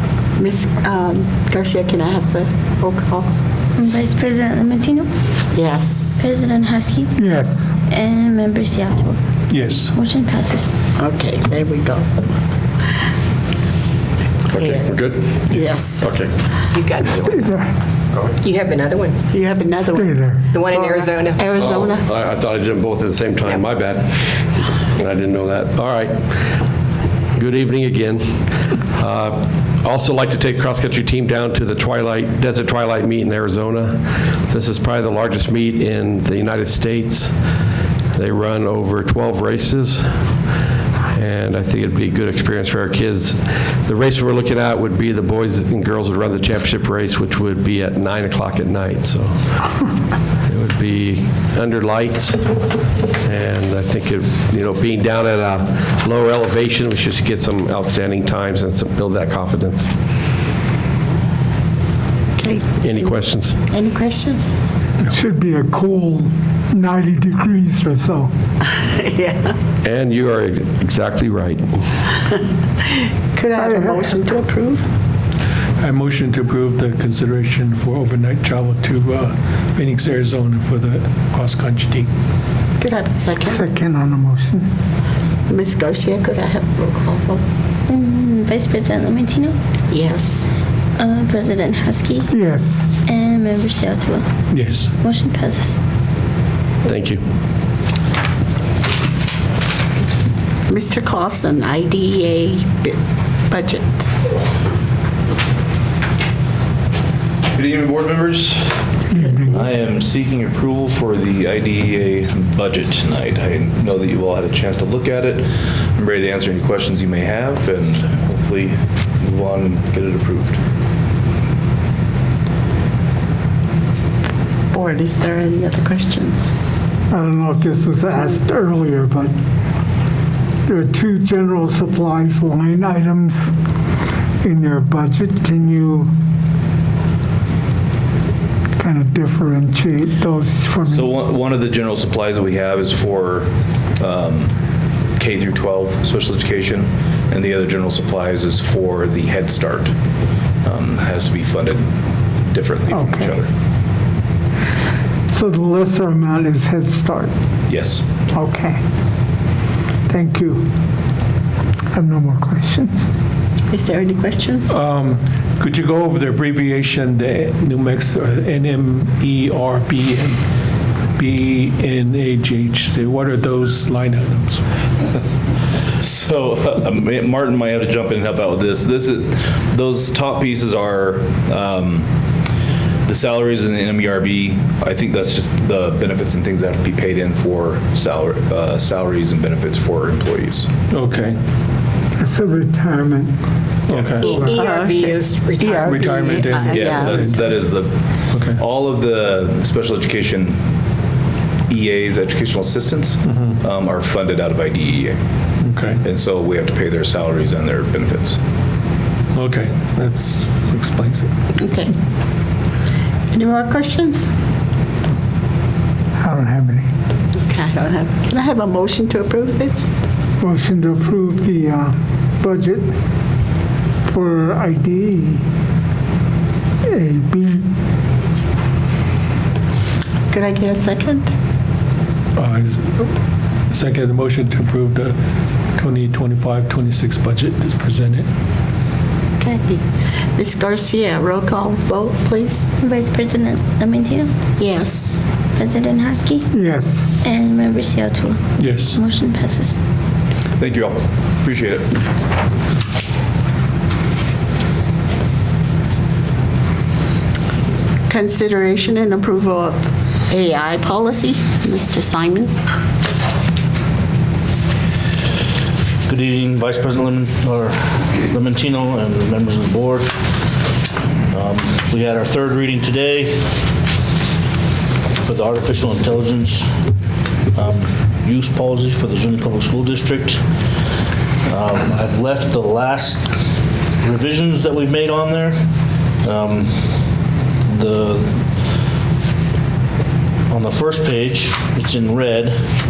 Ms. um, Garcia, can I have the roll call? Vice President Limentino, Yes. President Husky, Yes. and Member Seattle. Yes. Motion passes. Okay, there we go. Okay, we're good? Yes. Okay. You got another Stay one. there. You have another one. You have another Stay one. there. The one in Arizona. Arizona. Oh, I I thought I did them both at the same time, my bad. I didn't know that. All right. Good evening again. Uh, Also like to take cross-country team down to the Twilight, Desert Twilight Meet in Arizona. This is probably the largest meet in the United States. They run over 12 races, and I think it'd be a good experience for our kids. The race we're looking at would be the boys and girls would run the championship race, which would be at 9 o'clock at night, so it would be under lights, and I think, it- you know, being down at a low elevation, we should get some outstanding times and some- build that confidence. Okay. Any questions? Any questions? Should be a cool 90 degrees or so. Yeah. And you are exactly right. Could I have a motion to approve? I motion to approve the consideration for overnight travel to uh, Phoenix, Arizona for the cross-country team. Could I have a second? Second on the motion. Ms. Garcia, could I have a roll call vote? Mm, Vice President Limentino, Yes. uh, President Husky, Yes. and Member Seattle. Yes. Motion passes. Thank you. Mr. Clausen, IDEA bu- budget. Good evening, board members. I am seeking approval for the IDEA budget tonight. I know that you all had a chance to look at it. I'm ready to answer any questions you may have and hopefully move on and get it approved. Board, is there any other questions? I don't know if this was asked earlier, but there are two general supplies line items in your budget. Can you kind of differentiate those for So me? one one of the general supplies that we have is for um, K through 12 special education, and the other general supplies is for the Head Start. Um, Has to be funded differently from each Okay. other. So the lesser amount is Head Start. Yes. Okay. Thank you. I have no more questions. Is there any questions? Uh, Could you go over the abbreviation, the E New Mexico, E NMERBN, BNHH? What are those line items? So uh, Martin might have to jump in and help out with this. This is, those top pieces are um, the salaries in the MERB. I think that's just the benefits and things that have to be paid in for salary, uh, salaries and benefits for employees. Okay, It's a retirement. E, okay, ERB is retirement. Retirement is- Uh, Yes, that is- that is the, Okay. all of the special education EAs, educational assistants, um, are funded out of IDEA. okay, And so we have to pay their salaries and their benefits. okay. That's, explains it. Okay. Any more questions? I don't have any. Okay, I don't have, can I have a motion to approve this? Motion to approve the uh, budget for E. ID AB. Could I get a second? Uh, is- Second, the motion to approve the 2025-26 budget is presented. Okay. Ms. Garcia, roll call vote, please. Vice President Limentino, Yes. President Husky, Yes. and Member Seattle. Yes. Motion passes. Thank you all. Appreciate it. Consideration and approval of AI policy, Mr. Simons. Good evening, Vice President Lim- or Limentino and members of the board. Um, We had our third reading today for the artificial intelligence um, use policy for the Zuni Public School District. Um, I've left the last revisions that we've made on there. Um, The, on the first page, it's in red,